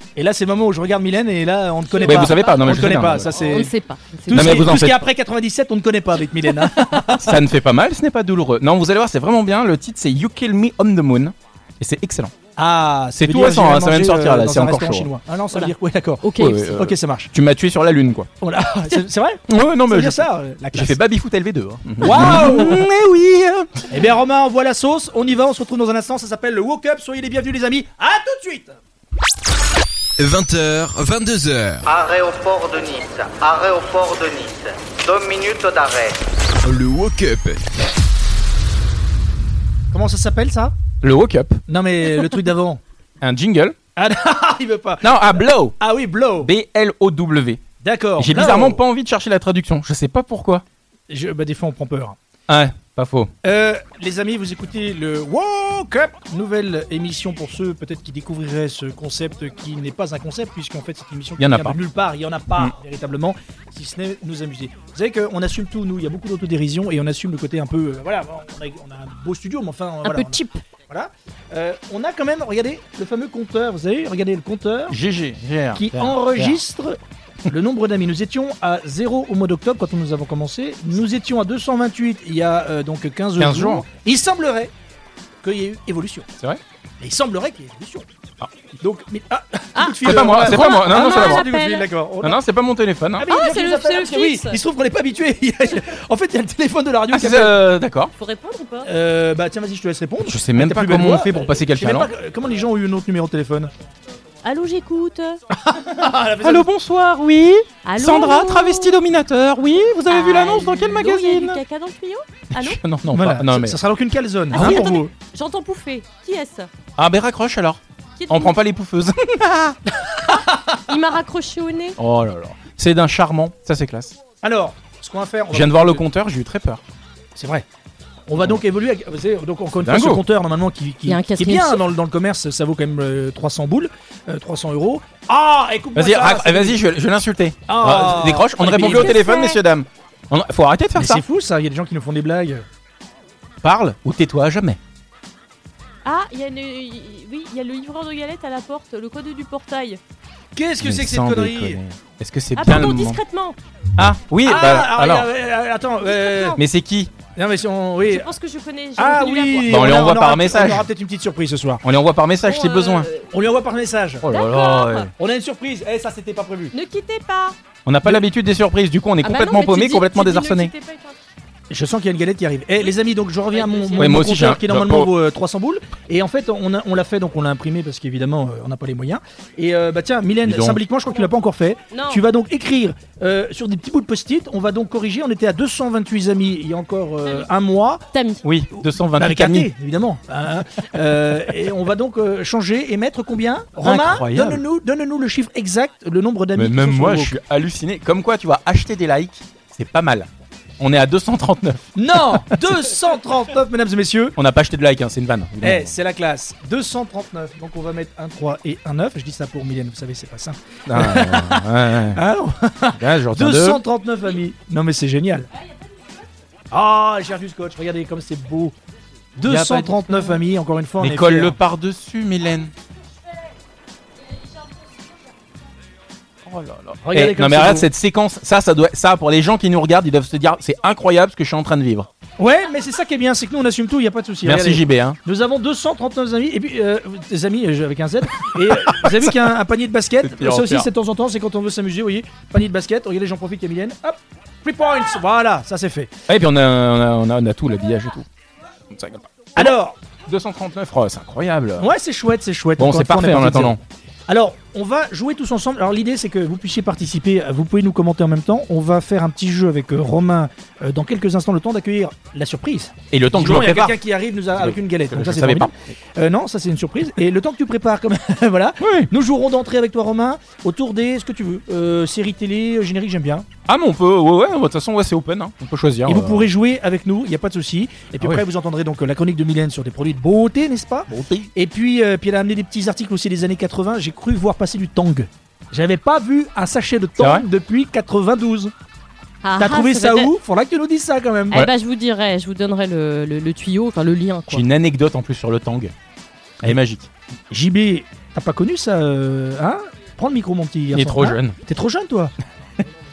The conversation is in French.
Et là, c'est le moment où je regarde Mylène et là, on ne connaît Ouais, pas. vous savez pas, non, on mais ne je connaît sais pas. bien. Ça, c'est. On ne sait pas. On ne sait Tout, Non, ce, mais qui, vous en tout ce qui est faites- après 97, on ne connaît pas avec Mylène. hein. ça ne fait pas mal, ce n'est pas douloureux. Non, vous allez voir, c'est vraiment bien. Le titre, c'est You Kill Me on the Moon. Et c'est excellent. Ah, ça C'est veut tout dire récent, j'irai hein, ça vient de manger, sortir, euh, là, dans c'est un encore restaurant chaud. chinois. Ah non, ça Voilà. veut dire. Oui, d'accord. Ok, Ouais, ouais, c'est- ouais. Ok, ça marche. Tu m'as tué sur la lune, quoi. Voilà. C'est c'est vrai Ouais, non, Ça veut mais je- dire ça, euh, la j'ai classe. fait Babyfoot LV2. hein. Waouh Mais oui Eh bien, Romain, envoie la sauce. On y va, on se retrouve dans un instant. Ça s'appelle le Woke Up. Soyez les bienvenus, les amis. À tout de suite 20h, 22h. Arrêt au port de Nice. Arrêt au port de Nice. Deux minutes d'arrêt. Le Woke Up. Comment ça s'appelle, ça Le Woke Up, Non, mais le truc d'avant. un jingle. Ah, non, il veut pas. Non, ah, Blow Ah oui, Blow. B-L-O-W. D'accord. J'ai Blow. bizarrement pas envie de chercher la traduction. Je sais pas pourquoi. Je- bah, des fois, on prend peur. Ouais, pas faux. Euh, les amis, vous écoutez le Woke Up, nouvelle émission pour ceux peut-être qui découvriraient ce concept qui n'est pas un concept, puisqu'en fait c'est une émission qui Il y en a vient pas. de nulle part, il y en a pas Mm. véritablement, si ce n'est nous amuser. Vous savez qu'on assume tout, nous, il y a beaucoup d'autodérision et on assume le côté un peu, euh, voilà, on a, on a un beau studio, mais enfin, Un voilà, peu on a- cheap. voilà. Euh, on a quand même, regardez, le fameux compteur, vous savez, regardez le compteur GG, GR. qui enregistre le nombre d'amis. Nous étions à 0 au mois d'octobre quand nous avons commencé. Nous étions à 228 il y a euh, donc 15, 15 jours. jours. Il semblerait qu'il y ait eu évolution. C'est vrai Et il semblerait qu'il y ait évolution. Ah. Donc, mais, ah, coup de fil, C'est pas euh, moi, voilà. c'est pas moi. Non, Ah, non, c'est pas non, moi. j'appelle. Coup de fil, d'accord. On- Non, non, c'est pas mon téléphone. hein. Ah, mais il y a Ah, des gens c'est qui le- nous appellent c'est le après. Oui, fixe. il se trouve qu'on n'est pas habitué. Il y a- en fait, il y a le téléphone de la radio Ah, qui c'est, appelle. euh, d'accord. Faut répondre ou pas Euh, bah tiens, vas-y, je te laisse répondre. Je sais même T'as pas plus belle comment voix. on fait pour passer Je sais quelqu'un même là. pas, euh, comment les gens ont eu notre numéro de téléphone Allô, j'écoute. Euh, Ah, la Allô, bonsoir, oui. Allô Sandra, travesti dominateur, oui. Vous avez vu l'annonce dans quel Allô, Il y a du magazine caca dans le tuyau Allô Non, non, Voilà, pas- non, ça- mais. ça sera donc une calzone Ah, hein, si, pour attendez. vous. J'entends pouffer. Qui est-ce Ah, ben raccroche alors. Qui est-ce On prend pas les pouffeuses. Il m'a raccroché au nez. oh là là. C'est d'un charmant, ça c'est classe. Alors, ce qu'on va faire, on va Je viens de voir le compteur, j'ai eu très peur. C'est vrai. On va donc évoluer. avec- vous savez, donc encore une fois, ce Dingo. compteur normalement qui, qui, Il y a un qui est quatrième bien chiffre. dans le, dans le commerce, ça vaut quand même euh, 300 boules, euh, 300 euros. Ah, écoute, Vas-y, rac- euh, vas-y, je vais, je vais l'insulter. Ah. Ah, décroche, on ne Mais répond qu'est-ce plus au que téléphone, c'est messieurs dames. On- Faut arrêter de faire ça. c'est fou ça. Il y a des gens qui nous font des blagues. Parle ou tais-toi à jamais. Ah, il y a une- oui, il y a le livreur de galettes à la porte, le code du portail. Qu'est-ce que Mais c'est que cette sans connerie déconner. Est-ce que c'est Ah bien le pardon, moment discrètement. Ah oui, Ah, bah, alors, alors. il y a- euh, attends. euh, Discrètement. Mais c'est qui non mais si on, oui. Je pense que je connais. j'ai Ah reconnu la oui. Bah, on les a- envoie aura- par on message. aura peut-être une petite surprise ce soir. On les envoie par message, voix. Bah, j'ai Bon, besoin. euh, On lui envoie par message. Oh là d'accord. là, ouais. On a une surprise. Eh, ça c'était pas prévu. Ne quittez pas. On n'a pas l'habitude des surprises, du coup on est Ah bah non, complètement mais tu paumé, dis- complètement tu dis ne désarçonné. quittez pas, éteins. Je sens qu'il y a une galette qui arrive. Eh les amis, donc je reviens à mon, mon, Ouais, mon moi aussi, j'ai compteur un- qui normalement pour- vaut euh, 300 boules. Et en fait, on, a- on l'a fait, donc on l'a imprimé parce qu'évidemment, euh, on n'a pas les moyens. Et euh, bah tiens, Mylène, Dis donc. symboliquement, je crois que tu l'as pas encore fait. Non. Tu vas donc écrire euh, sur des petits bouts de post-it. On va donc corriger. On était à 228 amis il y a encore euh, un mois. Bah, Tami. Oui, 220 Avec un T, évidemment. Hein, hein. Euh, et on va donc euh, changer et mettre combien Romain, Incroyable. donne-nous donne-nous le chiffre exact, le nombre d'amis. Mais qui même sont sur moi, le je groupe. suis halluciné. Comme quoi, tu vois, acheter des likes, c'est pas mal. On est à 239. Non 239, mesdames et messieurs. On n'a pas acheté de like, hein, c'est une vanne. Eh, évidemment. c'est la classe. 239. Donc on va mettre un 3 et un 9. Je dis ça pour Mylène, vous savez, c'est pas simple. Ah, ouais, ouais. Alors, Là, je retiens deux. 239 amis. Non mais c'est génial. Ah, j'ai du scotch. Regardez comme c'est beau. Y a pas de- 239 amis. Encore une fois, on Mais est colle-le fiers. par-dessus, Mylène. Regardez Eh, comme non mais c'est regarde beau. cette séquence, ça, ça doit, ça pour les gens qui nous regardent, ils doivent se dire, c'est incroyable ce que je suis en train de vivre. mais Mais c'est ça qui est bien, c'est que nous on assume tout, il n'y a pas de souci. Merci Regardez. JB. Hein. Nous avons 239 amis, et puis euh, des amis euh, avec un Z. Et euh, vous avez qu'un un panier de basket. C'est de pire en Ça aussi, pire. c'est de temps en temps, c'est quand on veut s'amuser, vous voyez. Panier de basket, regardez, j'en profite, il y a Mylène. Hop, 3 points, voilà, ça c'est fait. Et puis on a, on a, on a, on a tout, l'habillage et tout. Ça rigole pas. Alors, 239, oh, c'est incroyable. ouais, c'est chouette, c'est chouette. Bon, Encore c'est une fois, on est parfait en parti de attendant. Alors, on va jouer tous ensemble. Alors, l'idée, c'est que vous puissiez participer. Vous pouvez nous commenter en même temps. On va faire un petit jeu avec euh, Romain euh, dans quelques instants, le temps d'accueillir la surprise. Et le temps que je me Sinon, il y a prépare. quelqu'un qui arrive nous a- avec une galette. Donc, Je ça, c'est savais formidable. Euh, non, ça, c'est une surprise. Et le temps que tu prépares, comme voilà. Nous jouerons d'entrée avec toi, Romain, autour des ce que tu veux. Euh, séries télé, euh, générique, j'aime bien. Ah mais on peut, ouais, ouais, de toute façon, ouais, c'est open, hein. on peut choisir. Et vous euh, pourrez jouer avec nous, il n'y a pas de souci. Et puis Ah après, vous entendrez donc euh, la chronique de Mylène sur des produits de beauté, n'est-ce pas bon, oui. Et puis, euh, puis elle a amené des petits articles aussi des années 80. J'ai cru voir passer du Tang. J'avais pas vu un sachet de C'est vrai Tang depuis 92. Ah, T'as ah, trouvé ça va être- où Faudra que tu nous dises ça quand même. Eh ben, je vous dirai, je vous donnerai le, le- le tuyau, enfin le lien. J'ai Quoi. une anecdote en plus sur le Tang. Elle est magique. JB, t'as pas connu ça euh, Hein Prends le micro, mon petit. Il est garçon. trop Hein jeune. T'es trop jeune, toi.